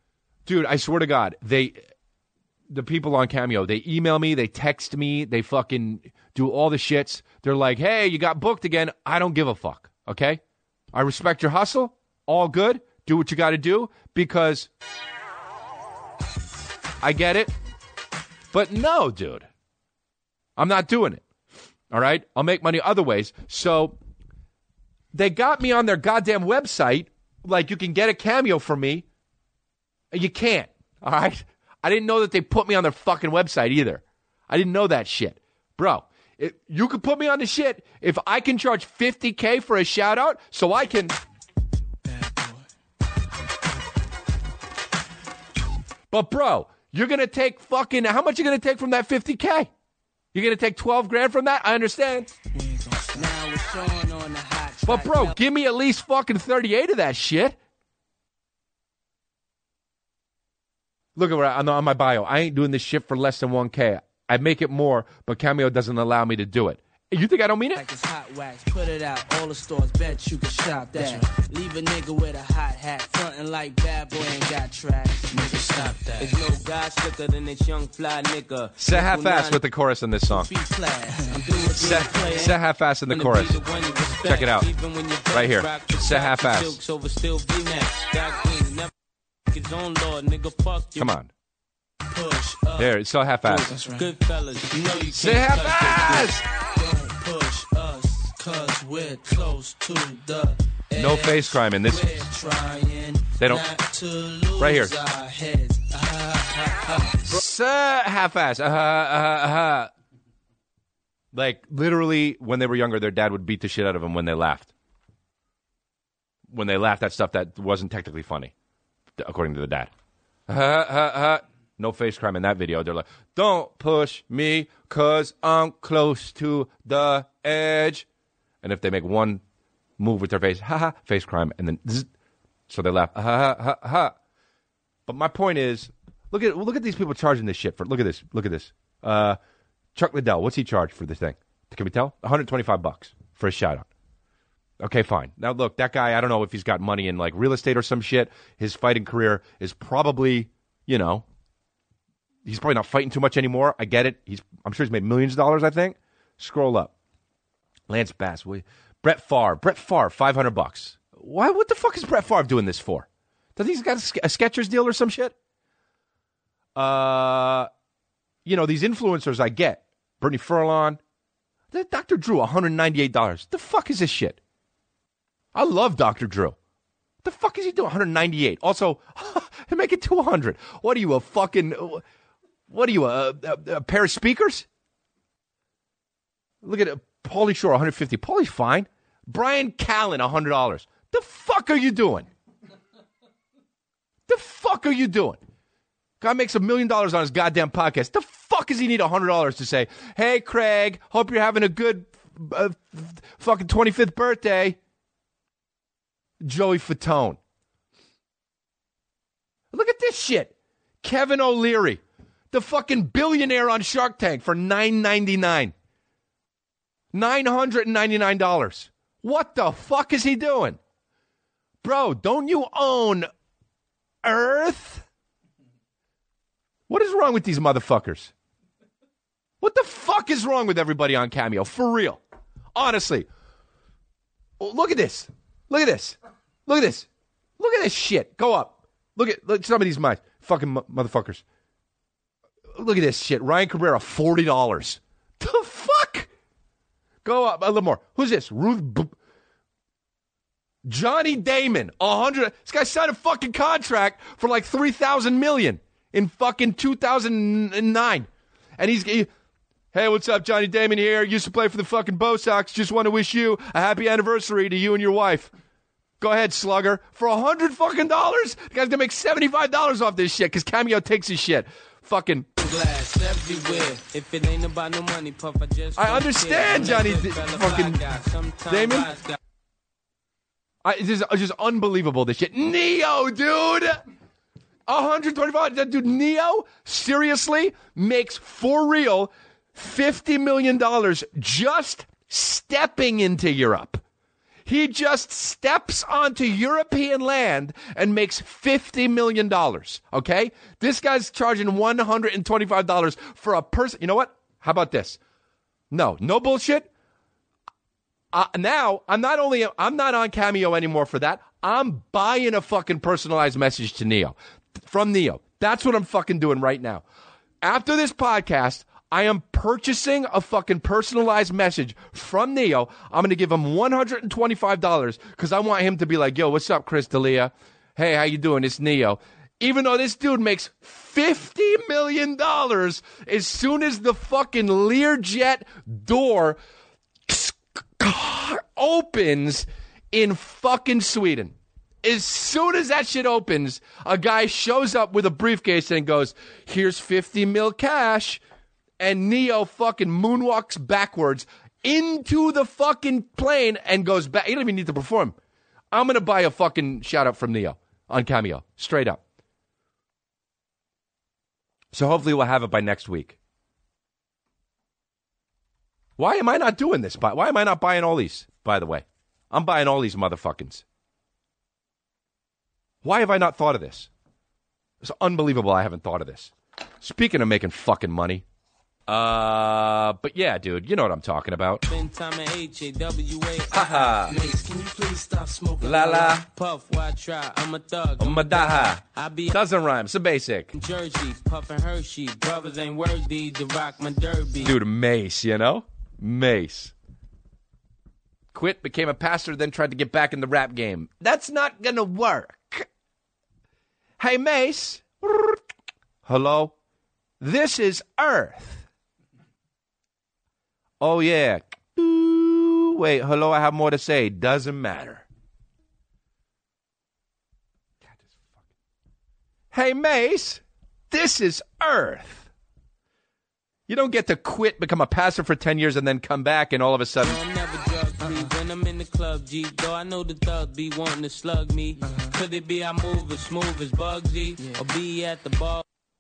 Dude, I swear to God, they, the people on Cameo, they email me, they text me, they fucking do all the shits. They're like, hey, you got booked again. I don't give a fuck, okay? I respect your hustle. All good. Do what you got to do because I get it. But no, dude, I'm not doing it. All right? I'll make money other ways. So they got me on their goddamn website. Like you can get a cameo from me. You can't. All right. I didn't know that they put me on their fucking website either. I didn't know that shit, bro. It, you could put me on the shit if I can charge 50k for a shout out, so I can. But bro, you're gonna take fucking how much you gonna take from that 50k? You're gonna take 12 grand from that? I understand. But bro, give me at least fucking 38 of that shit. Look at what I, on my bio. I ain't doing this shit for less than 1K. I make it more, but Cameo doesn't allow me to do it. You think I don't mean it? Like it's hot wax, put it out. All the stores bet you can shop that. Leave a nigga with a hot hat, frontin' like bad boy ain't got tracks. Nigga, stop that. There's no guy slicker than this young fly nigga. Say half-ass with the chorus in this song. Feet class. I'm through with Say, being a player. say half-ass in the chorus. be the one you respect, Check it out. even when your Right here. back Say half-ass. still be next. Got green, never his own lord, nigga. Fuck you. Come on. Push up. There, it's still half-ass. Good fellas, you know you Say half-ass! this. Don't push us, cause we're close to the No face crime in this. They don't- not to lose Right here. our heads. Ah, ah, ah. Say half-ass. Uh, uh, uh. Like literally, when they were younger, their dad would beat the shit out of them when they laughed. When they laughed at stuff that wasn't technically funny, according to the dad. Uh, uh, uh. No face crime in that video. They're like, "Don't push me, cause I'm close to the edge." And if they make one move with their face, ha ha, face crime, and then zzz, so they laugh, ha ha ha ha. But my point is, look at look at these people charging this shit for. Look at this. Look at this. Uh, Chuck Liddell, what's he charge for this thing? Can we tell? 125 bucks for a shout out. Okay, fine. Now look, that guy, I don't know if he's got money in like real estate or some shit. His fighting career is probably, you know, he's probably not fighting too much anymore. I get it. He's I'm sure he's made millions of dollars, I think. Scroll up. Lance Bass, Brett Favre, Brett Favre, 500 bucks. Why what the fuck is Brett Favre doing this for? Does he's got a, a Skechers deal or some shit? Uh you know, these influencers I get. Furlan, The Dr. Drew, $198. The fuck is this shit? I love Dr. Drew. The fuck is he doing? 198. Also, make it 200. What are you, a fucking. What are you, a, a, a pair of speakers? Look at it. Pauly Shore, 150. Pauly's fine. Bryan Callen, $100. The fuck are you doing? The fuck are you doing? Guy makes a million dollars on his goddamn podcast. The fuck does he need $100 to say, hey, Craig, hope you're having a good uh, fucking 25th birthday? Joey Fatone. Look at this shit. Kevin O'Leary, the fucking billionaire on Shark Tank for nine ninety nine. Nine hundred and ninety nine dollars. What the fuck is he doing, bro? Don't you own Earth? What is wrong with these motherfuckers? What the fuck is wrong with everybody on Cameo? For real, honestly. Oh, look at this. Look at this. Look at this. Look at this shit. Go up. Look at look, some of these minds. Fucking mo- motherfuckers. Look at this shit. Ryan Cabrera, forty dollars. The fuck? Go up a little more. Who's this? Ruth. B- Johnny Damon, a hundred. This guy signed a fucking contract for like three thousand million in fucking two thousand and nine, and he's. He, Hey, what's up? Johnny Damon here. Used to play for the fucking Bo Sox. Just want to wish you a happy anniversary to you and your wife. Go ahead, slugger. For a hundred fucking dollars, the guy's gonna make seventy-five dollars off this shit because Cameo takes his shit. Fucking. Glass everywhere. If it ain't about no money, puff, I just. I understand, care. Johnny D- fucking black guy. Sometimes Damon. I, this is just unbelievable. This shit. Ne-Yo, dude. 125. That dude, Ne-Yo, seriously makes for real $50 million just stepping into Europe. He just steps onto European land and makes $50 million. Okay? This guy's charging $125 for a person. You know what? How about this? No, no bullshit. Uh, now I'm not only I'm not on Cameo anymore for that. I'm buying a fucking personalized message to Ne-Yo from Ne-Yo. That's what I'm fucking doing right now. After this podcast, I am purchasing a fucking personalized message from Ne-Yo. I'm going to give him $125 because I want him to be like, "Yo, what's up, Chris D'Elia? Hey, how you doing? It's Ne-Yo." Even though this dude makes fifty million dollars as soon as the fucking Learjet door opens in fucking Sweden. As soon as that shit opens, a guy shows up with a briefcase and goes, Here's 50 mil cash. And Ne-Yo fucking moonwalks backwards into the fucking plane and goes back. You don't even need to perform. I'm going to buy a fucking shout out from Ne-Yo on Cameo, straight up. So hopefully we'll have it by next week. Why am I not doing this? Why am I not buying all these? By the way, I'm buying all these motherfuckers. Why have I not thought of this? It's unbelievable. I haven't thought of this. Speaking of making fucking money, uh, but yeah, dude, you know what I'm talking about. Spend time at H-A-W-A. Haha. Mase, can you please stop smoking? La la, Puff, why try? I'm a thug. I'm madaha. I be Doesn't rhyme. So basic. in Jersey, puffin' Hershey. Brothers ain't worthy to rock my derby. Dude, Mase, you know? Mase. Quit, became a pastor, then tried to get back in the rap game. That's not gonna work. Hey, Mase. Hello? This is Earth. Oh, yeah. Ooh, Wait, hello, I have more to say. Doesn't matter. Hey, Mase. This is Earth. You don't get to quit, become a pastor for 10 years, and then come back, and all of a sudden, I'm never drug free when I'm in the club, G. Though I know the thugs be wanting to slug me. Uh-huh. Could it be I move as smooth as Bugsy? Or be at the bar?